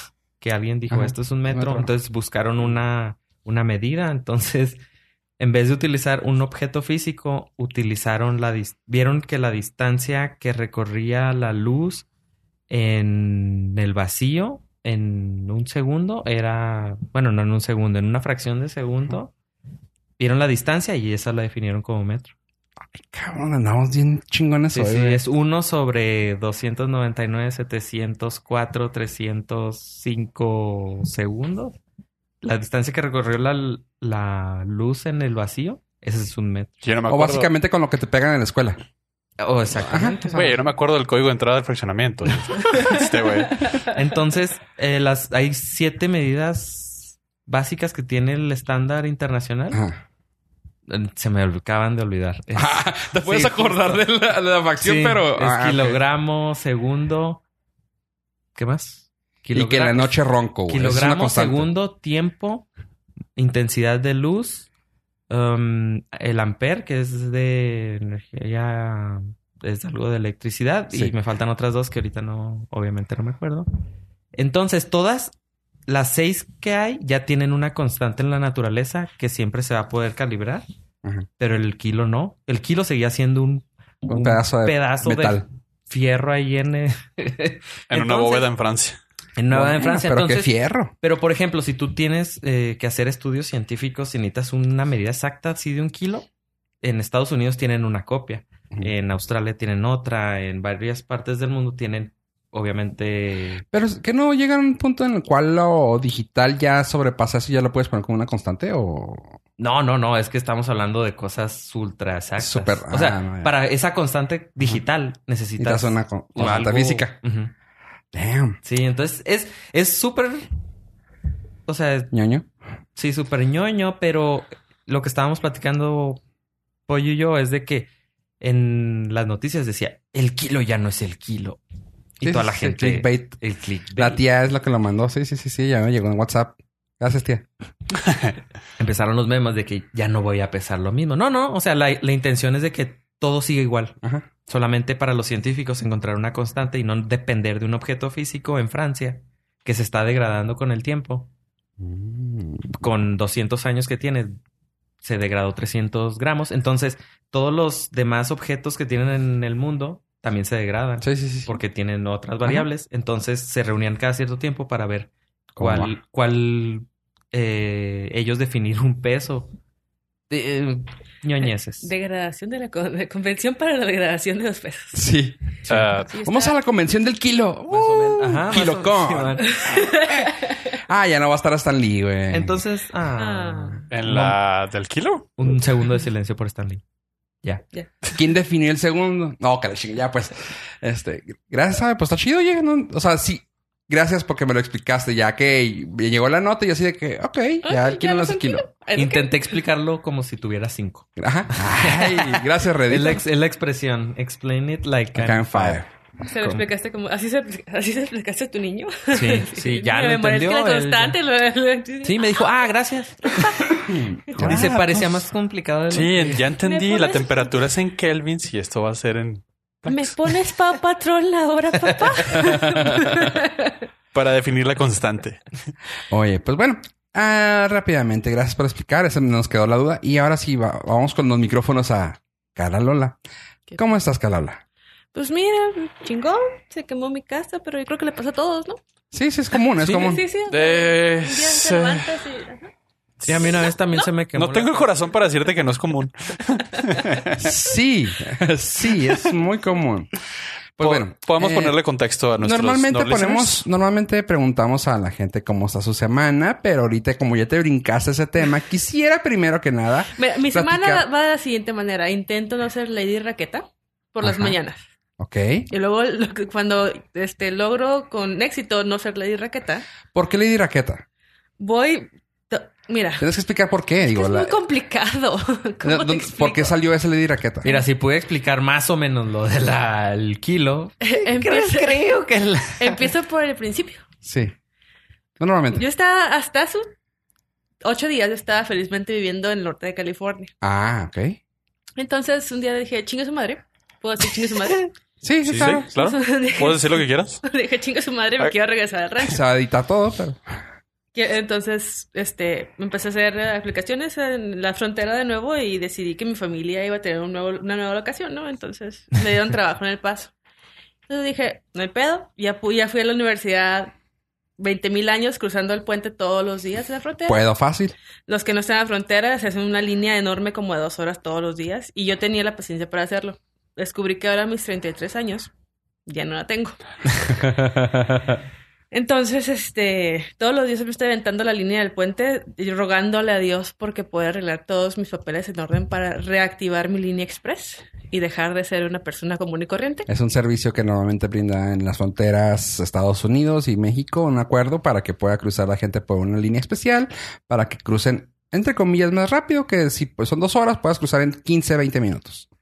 que alguien dijo, Ajá, esto es un metro, metro. entonces buscaron una, una medida, entonces en vez de utilizar un objeto físico, utilizaron la dis- vieron que la distancia que recorría la luz en el vacío en un segundo era, bueno, no en un segundo, en una fracción de segundo, vieron la distancia y esa la definieron como metro. Ay, cabrón, andamos bien chingones Sí, hoy, sí, güey. es 1 sobre 299, 704, 305 segundos. La distancia que recorrió la, la luz en el vacío, ese es un metro. Yo no me O acuerdo. básicamente con lo que te pegan en la escuela. Oh, exactamente. Güey, yo no me acuerdo del código de entrada del fraccionamiento. este güey. Entonces, eh, las, hay siete medidas básicas que tiene el estándar internacional. Ajá. Eh, Se me ol- acaban de olvidar. Es, Te puedes Sí, acordar de la, de la facción, sí, pero. es Ah, ok. kilogramo, segundo. ¿Qué más? Y que en la Kilogramos- noche ronco, güey. Eso Pues, es una Kilogramo, constante. segundo, tiempo, intensidad de luz, um, el amper, que es de energía, es algo de electricidad, Sí. y me faltan otras dos que ahorita no, obviamente no me acuerdo. Entonces, todas las seis que hay ya tienen una constante en la naturaleza que siempre se va a poder calibrar, Ajá. pero el kilo no. El kilo seguía siendo un, Un pedazo de pedazo de metal. fierro ahí en, eh, En una Entonces- bóveda en Francia. en Nueva Bueno, en Francia. Pero qué Entonces, fierro. Pero, por ejemplo, si tú tienes eh, que hacer estudios científicos y necesitas una medida exacta así de un kilo, en Estados Unidos tienen una copia, Ujú. en Australia tienen otra, en varias partes del mundo tienen, obviamente, Pero es que no llega a un punto en el cual lo digital ya sobrepasa eso y ya lo puedes poner como una constante o. no, no, no, es que estamos hablando de cosas ultra exactas. Súper- o sea, ah, no, ya. para esa constante digital necesitas Necesitas una con- constante algo- física. Ujú. Damn. Sí, entonces es es súper, o sea, Ñoño. Sí, súper ñoño, pero lo que estábamos platicando Pollo y yo es de que en las noticias decía, el kilo ya no es el kilo. Y Sí, toda sí, la sí, gente... clickbait. El clickbait. La tía es la que lo mandó. Sí, sí, sí, sí. Ya me llegó en WhatsApp. Gracias, tía. Empezaron los memes de que ya no voy a pesar lo mismo. No, no, o sea, la, la intención es de que todo siga igual. Ajá. Solamente para los científicos encontrar una constante y no depender de un objeto físico en Francia que se está degradando con el tiempo. Mm. con 200 años que tiene, se degradó 300 gramos. Entonces, todos los demás objetos que tienen en el mundo también se degradan Sí, sí, sí. sí. porque tienen otras variables. Entonces, se reunían cada cierto tiempo para ver ¿Cómo cuál, cuál eh, ellos definir un peso. De, eh, ñoñeces. Degradación de la con- de convención para la degradación de los pesos. Sí. Ah, Sí, está- Vamos a la convención del kilo. Más o menos. Uh, Ajá, más o- Kilocon. Ah, ya no va a estar hasta Lee, güey. Entonces, ah, en la del kilo. un segundo de silencio por Stanley. ¿Quién definió el segundo? No, que la chingada, ya pues. Este, gracias, ¿sabe? pues está chido, oye. ¿no? O sea, sí, gracias porque me lo explicaste, ya que llegó la nota y así de que, ok, ya Ay, el kilo Ah, ya no no es el son kilo. Ay, ¿no? Intenté explicarlo como si tuviera cinco. Ajá. Ay, gracias, Es la, Reddit. ex- es la expresión. Explain it like I I'm can fire. Se lo explicaste como... ¿Así se, así se explicaste a tu niño? Sí, sí, ya Me lo memoré, es que entendió. la él- constante... lo- Sí, me dijo, ah, gracias. Dice, Ah, parecía pues, más complicado. de lo Sí, que- ya entendí. La pones- temperatura es en Kelvins y esto va a ser en. ¿Me pones pa patrón ahora, papá? Para definir la constante. Oye, pues bueno. Ah, rápidamente, gracias por explicar. Esa nos quedó la duda. Y ahora sí, va- vamos con los micrófonos a Cara Lola. ¿Qué? ¿Cómo estás, Cara Lola? Pues mira, chingón, se quemó mi casa, pero yo creo que le pasó a todos, ¿no? Sí, sí, es común, es común. Sí, sí. o sea, Eh, Un día sí. te levantas y... ajá. Sí, a mí una vez también se me quemó. No la- tengo el corazón para decirte que no es común. Sí, sí, es muy común. Pues Po- bueno, podemos eh, ponerle contexto a nuestros Normalmente no listeners. ponemos, normalmente preguntamos a la gente cómo está su semana, pero ahorita como ya te brincaste ese tema, quisiera primero que nada, Mira, mi Platicar. semana va de la siguiente manera. Intento no ser Lady Raqueta por las Ajá. mañanas. ¿ok? Y luego lo que- cuando este logro con éxito no ser Lady Raqueta, ¿Por qué Lady Raqueta? voy... to- Mira, es, Tienes que explicar por qué, que digo, es la- muy complicado. ¿Cómo te ¿dónde- ¿por qué explico? salió ese Lady Raqueta? Mira, si pude explicar más o menos lo del kilo. Empiezo- Creo que la- empiezo por el principio. Sí. No, normalmente. Yo estaba hasta hace ocho días yo estaba felizmente viviendo en el norte de California. Ah, ok. Entonces un día dije, chingue su madre. ¿Puedo decir chingue su madre? Sí, sí, Sí, sí, claro. claro. Puedes decir lo que quieras. dije, chingue su madre, me quiero regresar al rancho. Se va a editar todo, pero... Que- Entonces, este, empecé a hacer eh, aplicaciones en la frontera de nuevo y decidí que mi familia iba a tener un nuevo- una nueva locación, ¿no? Entonces, me dieron trabajo en El Paso. Entonces dije, no hay pedo. Ya, pu- ya fui a la universidad 20 mil años cruzando el puente todos los días de la frontera. Puedo fácil. Los que no están en la frontera se hacen una línea enorme como de dos horas todos los días. Y yo tenía la paciencia para hacerlo. Descubrí que ahora a mis 33 años ya no la tengo. Entonces, este, todos los días me estoy aventando la línea del puente, y rogándole a Dios porque pueda arreglar todos mis papeles en orden para reactivar mi línea express y dejar de ser una persona común y corriente. Es un servicio que normalmente brinda en las fronteras Estados Unidos y México un acuerdo para que pueda cruzar la gente por una línea especial para que crucen, entre comillas, más rápido que si pues, son dos horas, puedas cruzar en 15, 20 minutos.